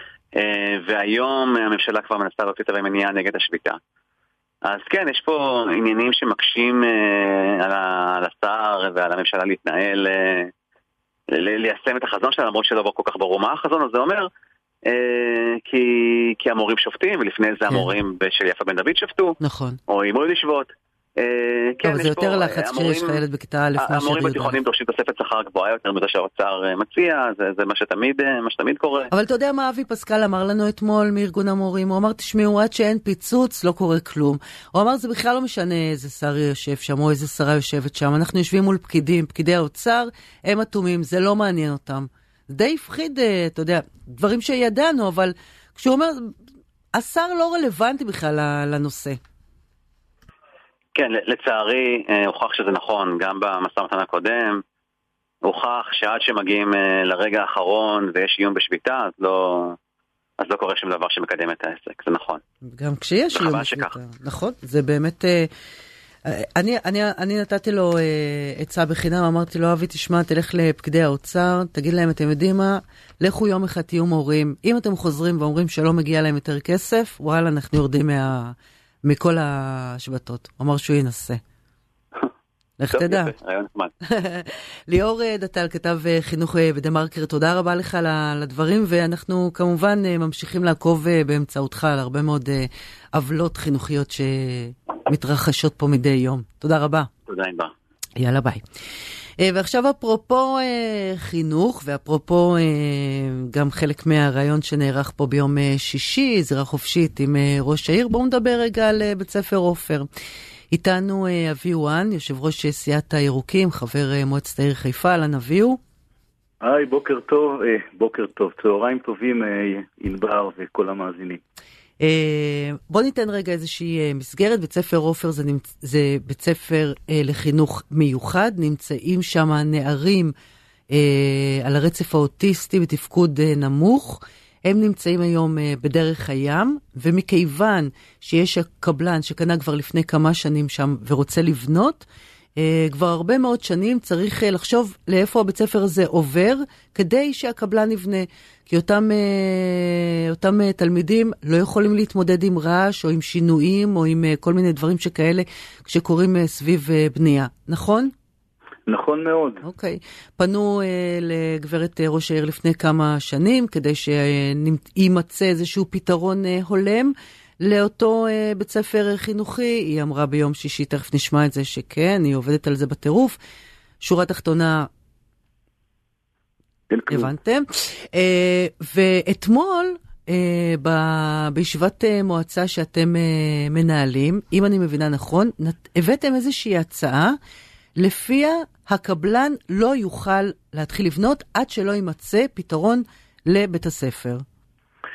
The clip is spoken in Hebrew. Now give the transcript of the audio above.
אה, והיום הממשלה כבר מנסה להוציא צווי מניעה נגד השביתה. אז כן, יש פה עניינים שמקשים אה, על השר ועל הממשלה להתנהל, אה, ליישם את החזון שלה, למרות שלא כל כך ברור מה החזון הזה אומר, כי, כי המורים שופטים, ולפני זה כן. המורים של יפה בן דוד שפטו, נכון. או אימו לשבות. אה, כן, טוב, זה יותר לחץ כשיש לך ילד בכיתה א' מאשר י"א. המורים בתיכונים דורשים תוספת שכר גבוהה יותר מזה שהאוצר אה, מציע, זה, אה, מה שתמיד קורה. אבל אתה יודע מה אבי פסקל אמר לנו אתמול מארגון המורים? הוא אמר, תשמעו, עד שאין פיצוץ לא קורה כלום. הוא אמר, זה בכלל לא משנה איזה שר יושב שם או איזה שרה יושבת שם, אנחנו יושבים מול פקידים, פקידי האוצר, הם אטומים, זה לא מעניין אותם. די הפחיד, אתה יודע, דברים שידענו, אבל כשהוא אומר, השר לא רלוונטי בכלל לנושא. כן, לצערי אה, הוכח שזה נכון, גם במשא ומתן הקודם, הוכח שעד שמגיעים אה, לרגע האחרון ויש איום בשביתה, אז לא, אז לא קורה שום דבר שמקדם את העסק, זה נכון. גם כשיש איום בשביתה, נכון, זה באמת... אה, אני, אני, אני נתתי לו עצה בחינם, אמרתי לו, אבי, תשמע, תלך לפקידי האוצר, תגיד להם, אתם יודעים מה? לכו יום אחד תהיו מורים. אם אתם חוזרים ואומרים שלא מגיע להם יותר כסף, וואלה, אנחנו יורדים מה, מכל השבתות. הוא אמר שהוא ינסה. לך תדע. ליאור אה, דטל כתב אה, חינוך אה, בדה מרקר, תודה רבה לך על הדברים, ואנחנו כמובן ממשיכים לעקוב באמצעותך על הרבה מאוד עוולות חינוכיות שמתרחשות פה מדי יום. תודה רבה. תודה רבה. יאללה ביי. ועכשיו אפרופו חינוך, ואפרופו גם חלק מהרעיון שנערך פה ביום שישי, זירה חופשית עם ראש העיר, בואו נדבר רגע על בית ספר עופר. איתנו אה, אביהו וואן, יושב ראש אה, סיעת הירוקים, חבר אה, מועצת העיר חיפה, אהלן אביהו. היי, בוקר טוב, בוקר טוב, צהריים טובים, ענבר וכל המאזינים. בוא ניתן רגע איזושהי מסגרת, בית ספר עופר זה, נמצ... זה בית ספר לחינוך מיוחד, נמצאים שם נערים על הרצף האוטיסטי בתפקוד נמוך. הם נמצאים היום בדרך הים, ומכיוון שיש הקבלן שקנה כבר לפני כמה שנים שם ורוצה לבנות, כבר הרבה מאוד שנים צריך uh, לחשוב לאיפה הבית ספר הזה עובר, כדי שהקבלן יבנה. כי אותם, uh, אותם uh, תלמידים לא יכולים להתמודד עם רעש או עם שינויים או עם uh, כל מיני דברים שכאלה שקורים uh, סביב uh, בנייה, נכון? נכון מאוד. אוקיי. פנו אה, לגברת אה, ראש העיר לפני כמה שנים, כדי שיימצא איזשהו פתרון אה, הולם לאותו אה, בית ספר חינוכי. היא אמרה ביום שישי, תכף נשמע את זה, שכן, היא עובדת על זה בטירוף. שורה תחתונה, הבנתם? אה, ואתמול, אה, ב, בישיבת אה, מועצה שאתם אה, מנהלים, אם אני מבינה נכון, נת, הבאתם איזושהי הצעה לפיה הקבלן לא יוכל להתחיל לבנות עד שלא יימצא פתרון לבית הספר.